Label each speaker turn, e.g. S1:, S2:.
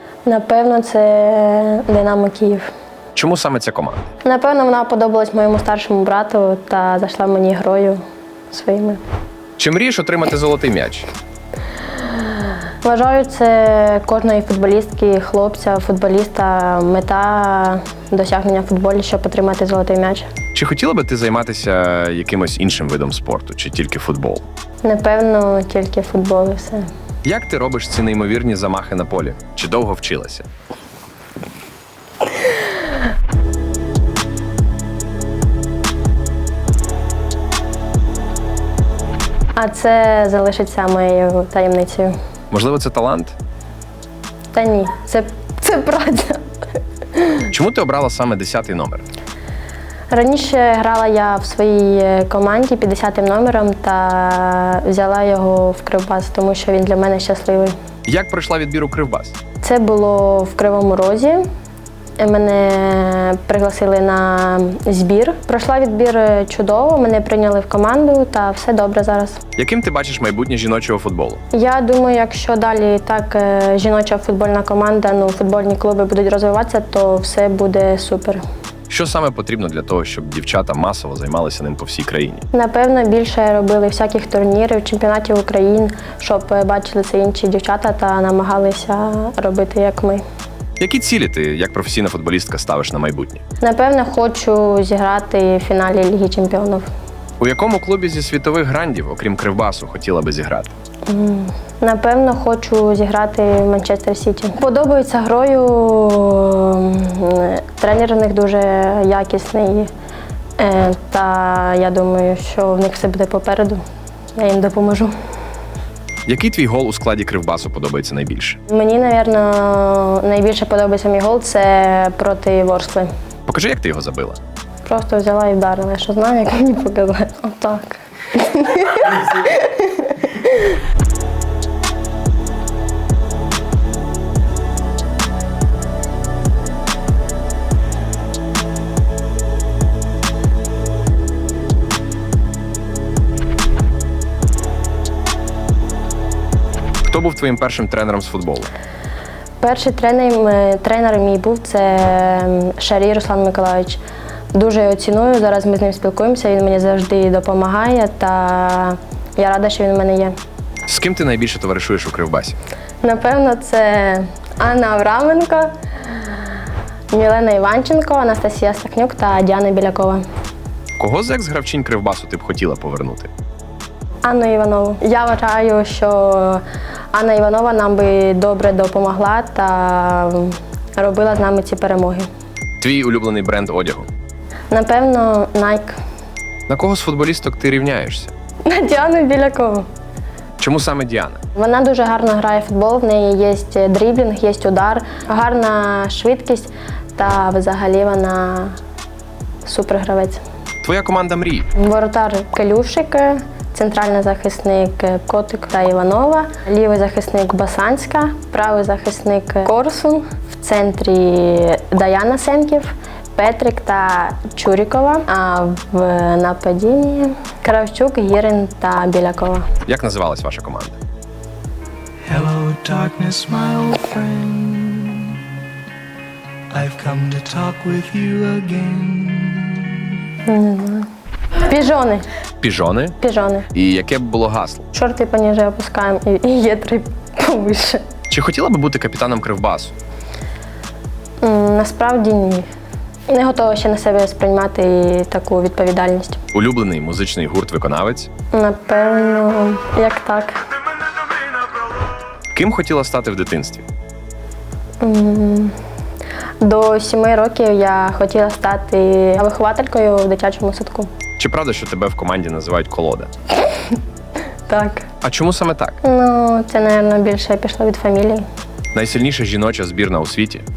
S1: Напевно, це Динамо Київ.
S2: Чому саме ця команда?
S1: Напевно, вона подобалась моєму старшому брату та зайшла мені грою своїми.
S2: Чи мрієш отримати золотий м'яч?
S1: Вважаю, це кожної футболістки, хлопця, футболіста, мета досягнення в футболі, щоб отримати золотий м'яч.
S2: Чи хотіла би ти займатися якимось іншим видом спорту, чи тільки футбол?
S1: Напевно, тільки футбол і все.
S2: Як ти робиш ці неймовірні замахи на полі? Чи довго вчилася?
S1: А це залишиться моєю таємницею.
S2: Можливо, це талант?
S1: Та ні, це, це праця.
S2: Чому ти обрала саме 10-й номер?
S1: Раніше грала я в своїй е, команді 50-м номером та взяла його в Кривбас, тому що він для мене щасливий.
S2: Як пройшла відбір у Кривбас?
S1: Це було в Кривому Розі. Мене пригласили на збір. Пройшла відбір е, чудово, мене прийняли в команду та все добре зараз.
S2: Яким ти бачиш майбутнє жіночого футболу?
S1: Я думаю, якщо далі так е, жіноча футбольна команда, ну футбольні клуби будуть розвиватися, то все буде супер.
S2: Що саме потрібно для того, щоб дівчата масово займалися ним по всій країні?
S1: Напевно, більше робили всяких турнірів, чемпіонатів України, щоб е, бачили це інші дівчата та намагалися робити як ми.
S2: Які цілі ти як професійна футболістка ставиш на майбутнє?
S1: Напевно, хочу зіграти в фіналі Ліги Чемпіонів.
S2: У якому клубі зі світових грандів, окрім Кривбасу, хотіла би зіграти?
S1: Напевно, хочу зіграти в Манчестер Сіті. Подобається грою. М, Тренер у них дуже якісний. Е, Та я думаю, що в них все буде попереду. Я їм допоможу.
S2: Який твій гол у складі Кривбасу подобається найбільше?
S1: Мені, напевно, найбільше подобається мій гол це проти Ворскли.
S2: Покажи, як ти його забила.
S1: Просто взяла і вдарила. Що знаю, як мені показати. Отак.
S2: Був твоїм першим тренером з футболу?
S1: Перший тренер, тренер мій був це Шарій Руслан Миколаївич. Дуже його ціную. Зараз ми з ним спілкуємося. Він мені завжди допомагає, та я рада, що він у мене є.
S2: З ким ти найбільше товаришуєш у Кривбасі?
S1: Напевно, це Анна Авраменко, Мілена Іванченко, Анастасія Стахнюк та Діана Білякова.
S2: Кого з екс-гравчинь Кривбасу ти б хотіла повернути?
S1: Анну Іванову. Я вважаю, що Анна Іванова нам би добре допомогла та робила з нами ці перемоги.
S2: Твій улюблений бренд одягу.
S1: Напевно, Nike.
S2: На кого з футболісток ти рівняєшся?
S1: На Діану Білякову.
S2: Чому саме Діана?
S1: Вона дуже гарно грає в футбол, в неї є дріблінг, є удар, гарна швидкість та взагалі вона супергравець.
S2: Твоя команда мрій.
S1: Воротар Калюшик, центральний захисник Котик та Іванова, лівий захисник Басанська, правий захисник Корсун, в центрі Даяна Сенків, Петрик та Чурікова, а в нападінні Кравчук, Гірин та Білякова.
S2: Як називалась ваша команда?
S3: Hello, darkness, my old friend. I've come to talk with you again.
S1: Піжони.
S2: Піжони.
S1: Піжони.
S2: І яке б було гасло?
S1: Шорти поніже опускаємо і, і є три повише.
S2: Чи хотіла би бути капітаном Кривбасу?
S1: М, Насправді ні. Не готова ще на себе сприймати таку відповідальність.
S2: Улюблений музичний гурт-виконавець?
S1: Напевно, як так.
S2: Ким хотіла стати в дитинстві?
S1: До сіми років я хотіла стати вихователькою в дитячому садку.
S2: Чи правда, що тебе в команді називають колода?
S1: Так.
S2: А чому саме так?
S1: Ну, це, мабуть, більше пішло від фамілії.
S2: Найсильніша жіноча збірна у світі.